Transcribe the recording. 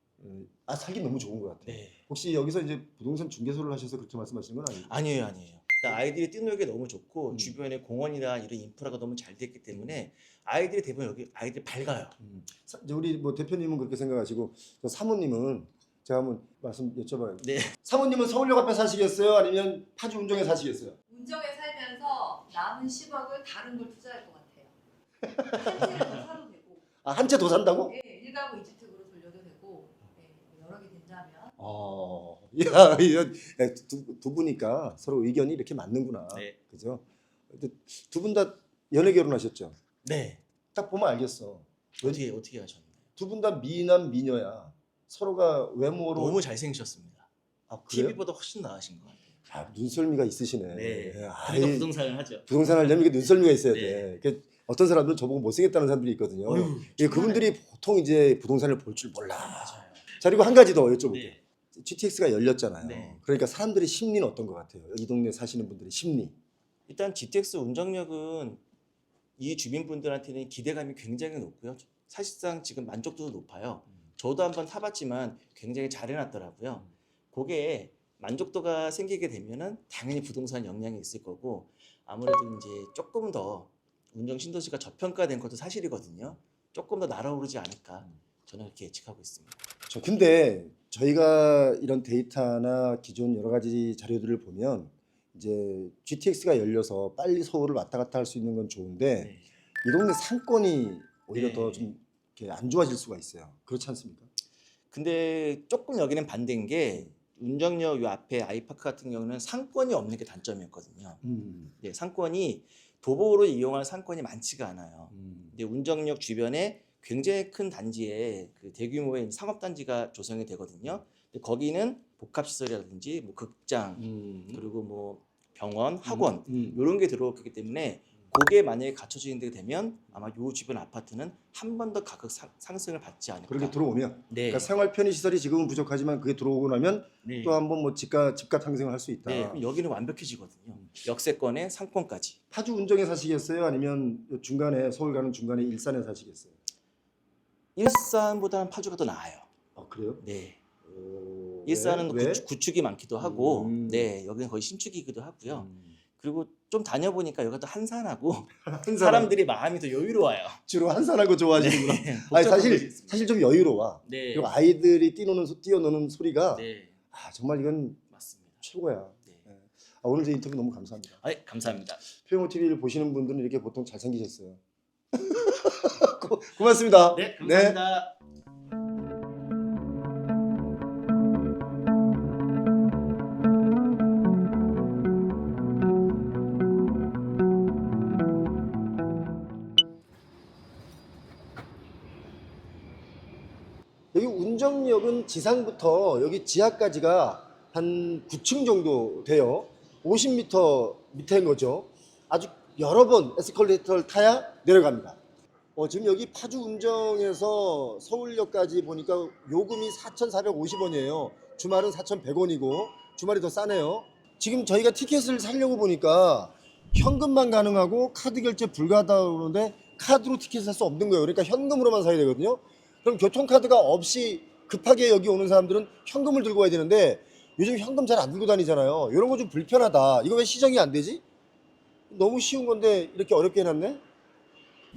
음, 아 살기 너무 좋은 것 같아 요. 네. 혹시 여기서 이제 부동산 중개소를 하셔서 그렇게 말씀하시는 건 아니에요? 아니에요, 아니에요. 일단 아이들이 뛰놀기 너무 좋고 음. 주변에 공원이나 이런 인프라가 너무 잘 됐기 때문에 아이들이 대부분 여기 아이들이 밝아요. 음, 사- 이제 우리 뭐 대표님은 그렇게 생각하시고 저 사모님은 제가 한번 말씀 여쭤봐요. 네. 사모님은 서울역 앞에 사시겠어요? 아니면 파주 운정에 사시겠어요? 운정에 살면서 남은 10억을 다른 걸 투자할 것 같아요. 한 채를 더 사도 되고, 아, 한 채 더 산다고? 예, 일가구 이주택으로 돌려도 되고, 예, 여러 개 된다면. 어, 야, 이거 두, 두 분이니까 서로 의견이 이렇게 맞는구나. 네. 그죠? 두 분 다 연애 결혼하셨죠? 네. 딱 보면 알겠어. 어떻게 어떻게 하셨나요? 두 분 다 미남 미녀야. 서로가 외모로 너무 잘생기셨습니다. 아, 그래요? TV보다 훨씬 나으신 것 같아요. 아, 눈썰미가 있으시네. 네. 아이, 부동산을 하죠. 부동산 하려면 이게 눈썰미가 있어야 네. 돼. 그 어떤 사람들은 저보고 못생겼다는 사람들이 있거든요. 어휴, 예, 그분들이 보통 이제 부동산을 볼 줄 몰라. 맞아요. 자 그리고 한 가지 더 여쭤볼게요. 네. GTX가 열렸잖아요. 네. 그러니까 사람들의 심리는 어떤 것 같아요? 이 동네 사시는 분들의 심리. 일단 GTX 운정역은 이 주민분들한테는 기대감이 굉장히 높고요. 사실상 지금 만족도도 높아요. 저도 한번 타봤지만 굉장히 잘 해놨더라고요. 그게 만족도가 생기게 되면은 당연히 부동산 영향이 있을 거고 아무래도 이제 조금 더 운정 신도시가 저평가된 것도 사실이거든요. 조금 더 날아오르지 않을까 저는 그렇게 예측하고 있습니다. 저 근데 저희가 이런 데이터나 기존 여러 가지 자료들을 보면 이제 GTX가 열려서 빨리 서울을 왔다 갔다 할 수 있는 건 좋은데 네. 이 동네 상권이 오히려 네. 더좀 안 좋아질 수가 있어요. 그렇지 않습니까? 근데 조금 여기는 반대인 게 운정역 요 앞에 아이파크 같은 경우는 상권이 없는 게 단점이었거든요. 음. 네, 상권이 도보로 이용할 상권이 많지가 않아요. 음. 근데 운정역 주변에 굉장히 큰 단지에 그 대규모의 상업 단지가 조성이 되거든요. 근데 거기는 복합 시설이라든지 뭐 극장 음. 그리고 뭐 병원, 학원 음. 이런 게 들어오기 때문에 그게 만약에 갖춰지는 데 되면 아마 요 주변 아파트는 한 번 더 가격 상, 상승을 받지 않을까. 그렇게 들어오면 네. 그러니까 생활 편의 시설이 지금은 부족하지만 그게 들어오고 나면 네. 또 한번 뭐 집가 집값 상승을 할 수 있다. 네, 그럼 여기는 완벽해지거든요. 역세권에 상권까지. 파주 운정에 사시겠어요? 아니면 요 중간에 서울 가는 중간에 일산에 사시겠어요? 일산보다는 파주가 더 나아요. 아 그래요? 네. 오, 일산은 왜? 구축, 구축이 많기도 하고, 음. 네 여기는 거의 신축이기도 하고요. 음. 그리고 좀 다녀보니까 여기가 더 한산하고 한 사람 사람들이 마음이 더 여유로워요. 주로 한산하고 좋아하시는구나. 네, 아니 사실. 사실 좀 여유로워. 네, 그리고 아이들이 뛰노는 소- 뛰어노는 소리가 네 아 정말 이건 맞습니다. 최고야. 네. 네. 아, 오늘 제 인터뷰 너무 감사합니다. 아, 감사합니다. 표영호 TV를 보시는 분들은 이렇게 보통 잘생기셨어요. 고, 고맙습니다. 네, 감사합니다. 여기 운정역은 지상부터 여기 지하까지가 한 9층 정도 돼요. 50m 밑에인 거죠. 아주 여러 번 에스컬레이터를 타야 내려갑니다. 어, 지금 여기 파주 운정에서 서울역까지 보니까 요금이 4,450원이에요. 주말은 4,100원이고 주말이 더 싸네요. 지금 저희가 티켓을 사려고 보니까 현금만 가능하고 카드 결제 불가하다고 그러는데 카드로 티켓을 살수 없는 거예요. 그러니까 현금으로만 사야 되거든요. 그럼 교통카드가 없이 급하게 여기 오는 사람들은 현금을 들고 와야 되는데 요즘 현금 잘 안 들고 다니잖아요. 이런 거 좀 불편하다. 이거 왜 시정이 안 되지? 너무 쉬운 건데 이렇게 어렵게 해놨네?